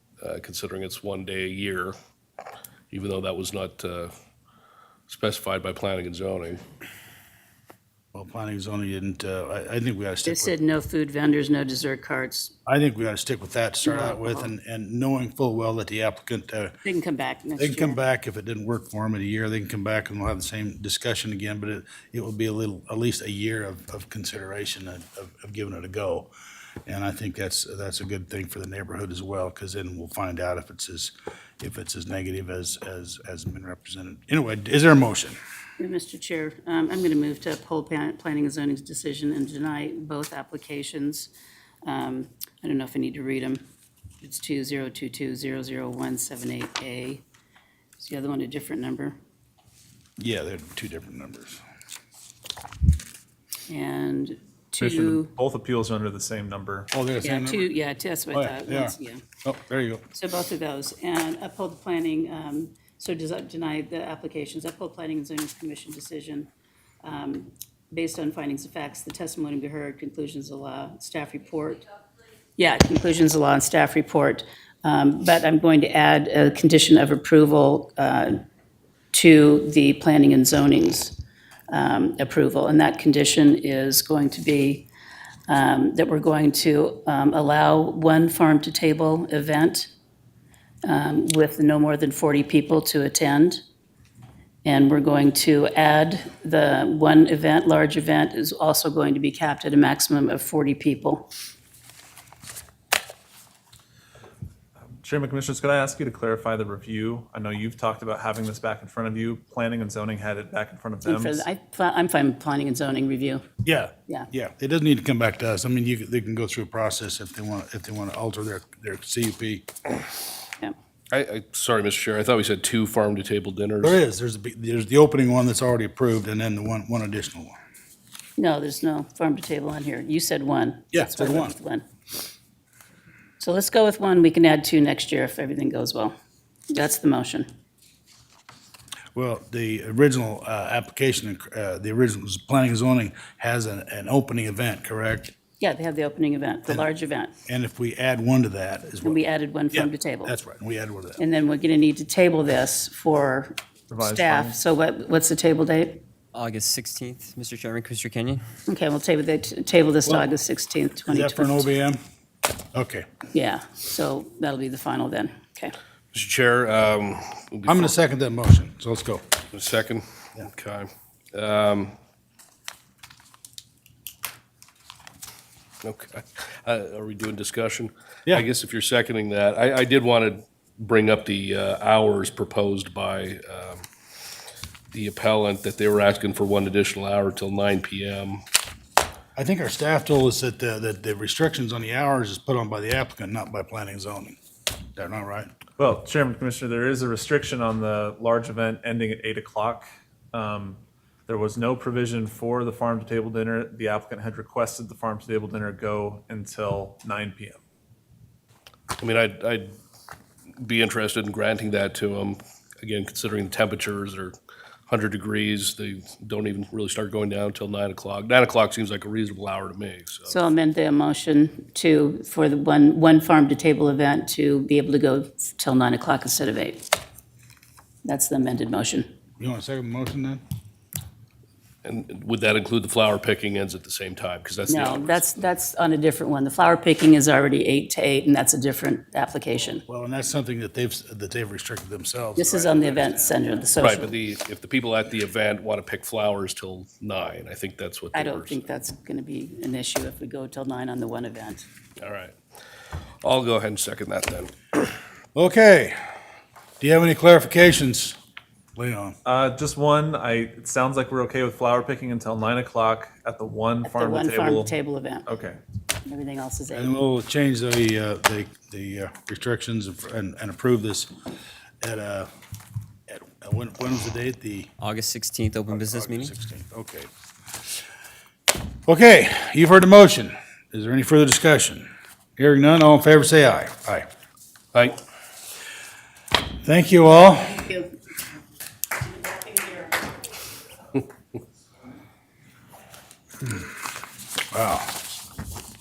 uh, considering it's one day a year, even though that was not uh, specified by planning and zoning. Well, planning and zoning didn't, uh, I, I think we ought to They stick with, said no food vendors, no dessert carts. I think we ought to stick with that to start out with, and, and knowing full well that the applicant, uh, They can come back next they year. can come back if it didn't work for them in a year, they can come back and we'll have the same discussion again, but it, it will be a little, at least a year of, of consideration and of, of giving it a go. And I think that's, that's a good thing for the neighborhood as well, because then we'll find out if it's as, if it's as negative as, as, as been represented. Anyway, is there a motion? Yeah, Mr. Chair, um, I'm going to move to uphold plan- planning and zoning's decision and deny both applications. Um, I don't know if I need to read them. It's 2022-00178A. Is the other one a different number? Yeah, they're two different numbers. And Commissioner, two, both appeals are under the same number. Oh, they're the yeah, same two, number? yeah, that's Oh, what yeah, I thought. they are. once- Yeah. Oh, there you go. So both of those, and uphold the planning, um, so does that deny the applications, uphold planning and zoning commission decision. um, Based on findings of facts, the testimony be heard, conclusions of law, staff report. Yeah, conclusions of law and staff report. Um, But I'm going to add a condition of approval uh, to the planning and zoning's um, approval. And that condition is going to be um, that we're going to um, allow one farm-to-table event with no more than 40 people to attend. And we're going to add the one event, large event, is also going to be capped at a maximum of 40 people. Chairman Commissioners, could I ask you to clarify the review? I know you've talked about having this back in front of you. Planning and zoning had it back in front of Um, And them. for- I- I'm fine with planning and zoning review. Yeah. Yeah. Yeah, it doesn't need to come back to us. I mean, you, can- they can go through a process if they want, if they want to alter their, their CUP. Yeah. I, I, sorry, Mr. Chair, I thought we said two farm-to-table There dinners. is, there's, a big- there's the opening one that's already approved and then the one, one additional one. No, there's no farm to table on here. You said one. Yeah, That's why said I went with So let's go with one. We can add two next year if everything goes well. That's the motion. Well, the original, uh, application, uh, the original planning and zoning has an, an opening event, correct? Yeah, they have the opening event, the large event. And if we add one to that is And what. we added one Yeah, farm to table. That's right, we add one to that. And then we're going to need to table this for Revised staff. findings. So what, what's the table date? August 16th, Mr. Chairman, Commissioner Kenyon. Okay, we'll table, the- table this to August 16th, Is that for an 2020. OBM? Okay, Yeah, so that'll be the final then. Okay. Mr. Chair, um, we'll be I'm gonna second that motion, so let's go. A second? Okay. Um, Okay. Uh, Are we doing discussion? Yeah. I guess if you're seconding that, I, I did want to bring up the uh, hours proposed by um, the appellant, that they were asking for one additional hour till nine PM. I think our staff told us that, the- that the restrictions on the hours is put on by the applicant, not by planning and zoning. They're not right? Well, Chairman Commissioner, there is a restriction on the large event ending at eight o'clock. Um, There was no provision for the farm to table dinner. The applicant had requested the farm to table dinner go until nine PM. I mean, I'd, I'd be interested in granting that to them, again, considering the temperatures are 100 degrees, they don't even really start going down till 9 o'clock. 9 o'clock seems like a reasonable hour to me, so. So I'll amend the motion to, for the one, one farm-to-table event to be able to go till 9 o'clock instead of 8. That's the amended motion. You want to second the motion then? And would that include the flower picking ends at the same time? Because that's the No, other- that's, that's on a different one. The flower picking is already 8 to 8, and that's a different application. Well, and that's something that they've, that they've restricted themselves. This is right? on the event center, the social. Right, but the, if the people at the event want to pick flowers till nine, I think that's what. I they don't were think that's going to be an issue if we go till nine on the one event. saying. All right. I'll go ahead and second that then. Okay. Do you have any clarifications, Leon? Uh, just one, I, it sounds like we're okay with flower picking until nine o'clock at the one The farm one to farm to table. table event. Okay. Everything else is And eight. we'll change the, uh, the, the uh, restrictions and, and approve this at, uh, at, uh, when, when was the date? The August 16th, open business meeting. August 16th, okay. Okay, you've heard the motion. Is there any further discussion? Hearing none, all in favor, say aye. Aye. Aye. Thank you all. Thank you.